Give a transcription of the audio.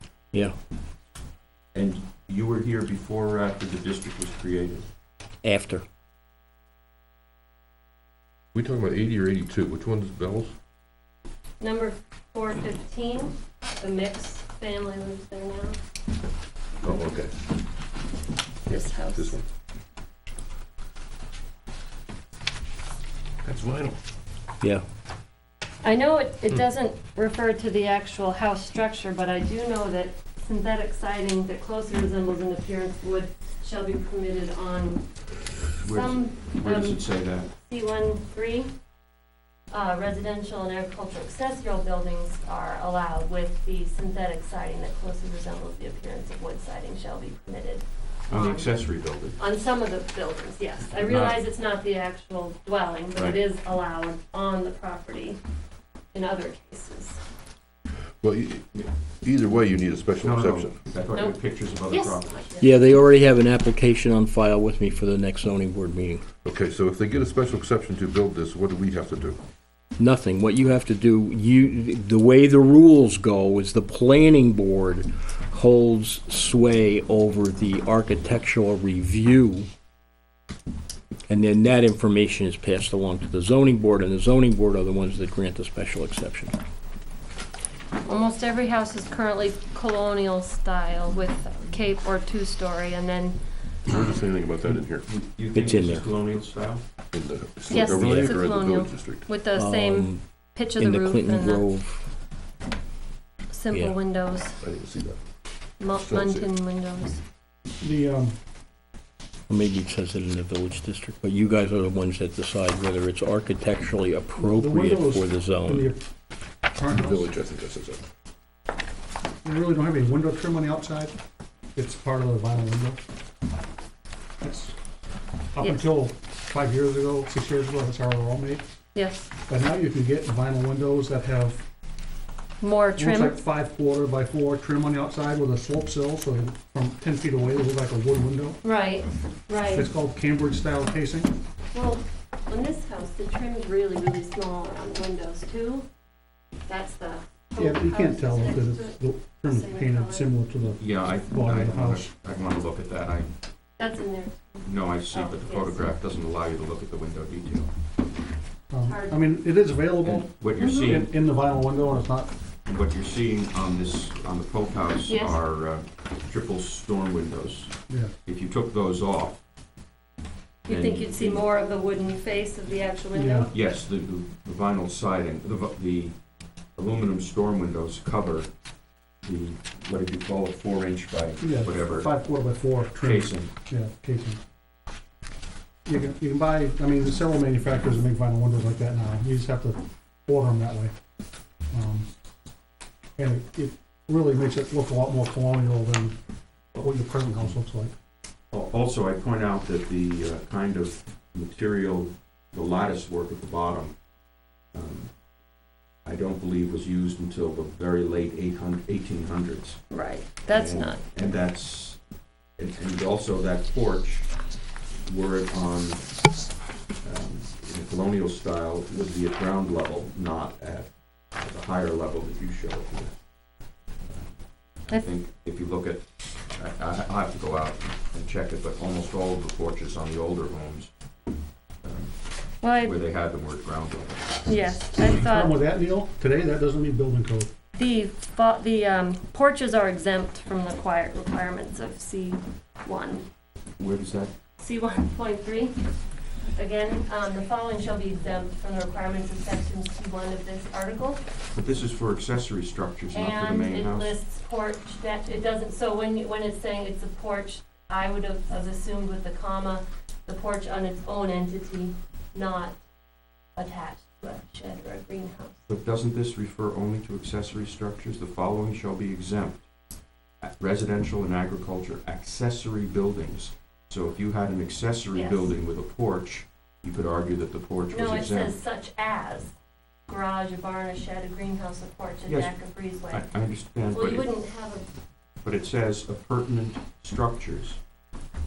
yeah. And you were here before or after the district was created? After. We talking about eighty or eighty-two? Which one's Bell's? number four fifteen, the mixed family lives there now, Oh, okay, this house. this one. That's vinyl. Yeah. I know it, Hmm. it doesn't refer to the actual house structure, but I do know that synthetic siding that closely resembles in appearance wood shall be permitted on Where does- some, Where does um, it say that? C one three. Uh, residential and agricultural accessory buildings are allowed with the synthetic siding that closely resembles the appearance of wood siding shall be permitted. On um, the accessory building? On some of the buildings, yes. I Not- realize it's not the actual dwelling, but Right. it is allowed on the property in other cases. Well, e- e- either way, you need a special No, no, no. exception. I thought you had pictures of other Yes. properties. Yeah, they already have an application on file with me for the next zoning board meeting. Okay, so if they get a special exception to build this, what do we have to do? Nothing. What you have to do, you, the way the rules go is the planning board holds sway over the architectural review. And then that information is passed along to the zoning board, and the zoning board are the ones that grant the special exception. Almost every house is currently colonial style with cape or two-story, and then, Where does anything about that in here? You- You think It's in this is there. colonial style? In the historic Yes, overlay it's a or in the colonial. village district? with the same Um, pitch of In the the roof Clinton and the Grove, yeah. simple windows, I didn't see that. mu- Still see it. muntin windows. The, um, or maybe it says it in the village district, but you guys are the ones that decide whether it's architecturally appropriate windows for the in zone. the apartment house, Village, I think that says that. you really don't have any window trim on the outside? It's part of the vinyl window? That's, up Yes. until five years ago, six years ago, that's how they're all made. Yes, But now you can get vinyl windows that have, more it looks like trim, five quarter by four trim on the outside with a slope sill, so they- from ten feet away, they look like a wood window. right, right. It's called Cambridge style casing. Well, on this house, the trim's really, really small around the windows too. That's the. Yeah, you can't tell House is because next to it's, it. the trim's Oh, Same color. painted similar to the, Yeah, I, I Bottom of the wanna, house. I wanna look at that. I, That's in there. no, I see, but Oh, the yes. photograph doesn't allow you to look at the window detail. um, Hard. I mean, it is available And what you're in, seeing in the vinyl window and it's not What you're seeing on this, on the Pope House Yes. are uh, triple storm windows. Yeah. If you took those off, You'd think you'd see more of the wooden face of the actual window? Yeah. yes, the the vinyl siding, the v- the aluminum storm windows cover the, what did you call it, four inch by Yeah, whatever five quarter by four trim. casing. Yeah, casing. You can, you can buy, I mean, there's several manufacturers that make vinyl windows like that now, you just have to order them that way. Um, And it- it really makes it look a lot more colonial than what your present house looks like. Al- Also, I point out that the uh, kind of material, the lattice work at the bottom, um, I don't believe was used until the very late 800 1800s. Right, that's And- not, And that's, and- and also that porch, were it on, um, in a colonial style, would be at ground level, not at the higher level that you show here. I That's- think if you look at, I, I I'll have to go out and check it, but almost all of the porches on the older homes, um, well, I- where they had them were at ground level. yes, I Problem thought with that, Neil, today, that doesn't mean building code. the, fa- the um, porches are exempt from the quiet requirements of C one. Where does that? C one point three, again, um, the following shall be exempt from the requirements of section C one of this article. But this is for accessory structures, not for the And main it house. lists porch, that, it doesn't, so when, you- when it's saying it's a porch, I would have have assumed with the comma, the porch on its own entity, not attached to a shed or a greenhouse. But doesn't this refer only to accessory structures? The following shall be exempt. Residential and agriculture accessory buildings. So if you had an accessory Yes. building with a porch, you could argue that the porch was No, it says exempt. such as garage, a barn, a shed, a greenhouse, a porch, a Yes. deck, a I, breezeway. I understand, Well, but you it, wouldn't have a, but it says appurtenant structures.